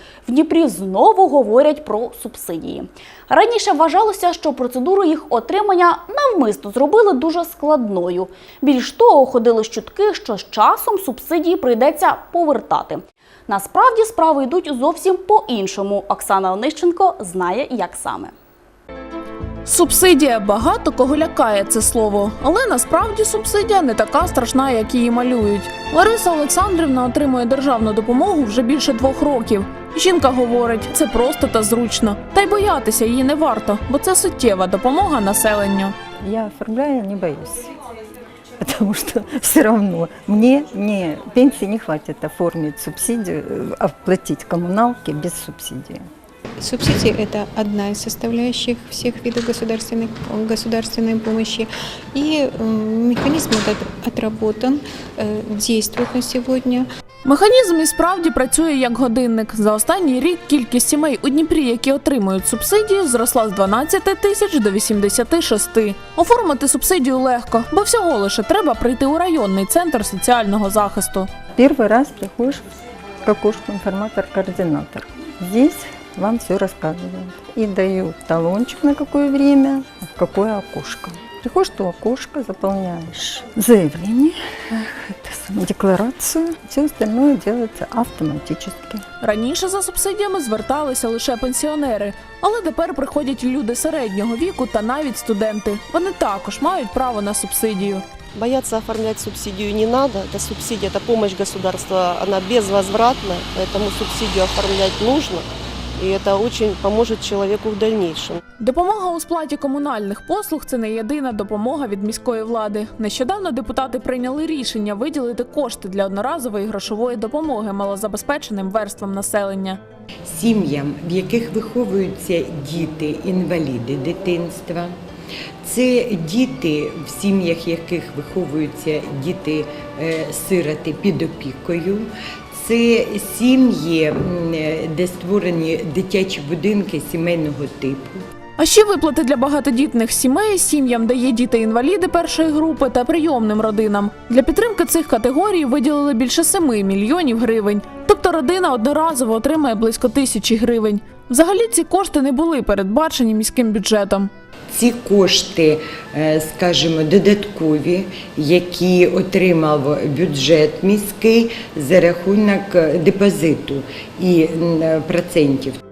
В Дніпрі знову говорять про субсидії. Раніше вважалося, що процедуру їх отримання навмисно зробили дуже складною. Більш того, ходили чутки, що з часом субсидії прийдеться повертати. Насправді справи йдуть зовсім по-іншому. Оксана Онищенко знає, як саме. Субсидія багато кого лякає це слово, але насправді субсидія не така страшна, як її малюють. Лариса Олександрівна отримує державну допомогу вже більше двох років. Жінка говорить, це просто та зручно. Та й боятися її не варто, бо це суттєва допомога населенню. Я оформляю, не боюсь. Потому что все равно мне не, пенсии не хватит оформить субсидию, э, оплатить коммуналки без субсидии. Субсидии – это одна из составляющих всех видов государственной, государственной помощи. И механизм этот отработан, э, действует на сегодня. Механізм і справді працює як годинник. За останній рік кількість сімей у Дніпрі, які отримують субсидію, зросла з 12 тисяч до 86. Оформити субсидію легко, бо всього лише треба прийти у районний центр соціального захисту. Перший раз приходиш в окошку інформатор-координатор. Здесь вам все рассказывают. И дают талончик на какое время, в какое окошко. Приходишь то окошко, заполняешь заявление, декларацію, все остальное делается автоматично. Раніше за субсидіями зверталися лише пенсіонери, але тепер приходять люди середнього віку та навіть студенти. Вони також мають право на субсидію. Бояться оформлять субсидию не надо. Это субсидия, это помощь государства, она безвозвратная, поэтому субсидию оформлять нужно. И это очень поможет человеку в дальнейшем. Допомога у сплаті комунальних послуг це не єдина допомога від міської влади. Нещодавно депутати прийняли рішення виділити кошти для одноразової грошової допомоги малозабезпеченим верствам населення. сім'ям, в яких виховуються діти, інваліди дитинства. Це діти, в сім'ях яких виховуються діти е, сироти під опікою. Це сім'ї, де створені дитячі будинки сімейного типу. А ще виплати для багатодітних сімей, сім'ям, де є діти-інваліди першої групи та прийомним родинам. Для підтримки цих категорій виділили більше 7 мільйонів гривень. Тобто родина одноразово отримає близько тисячі гривень. Взагалі ці кошти не були передбачені міським бюджетом. Ці кошти, е, скажімо, додаткові, які отримав бюджет міський за рахунок е, депозиту і е, процентів.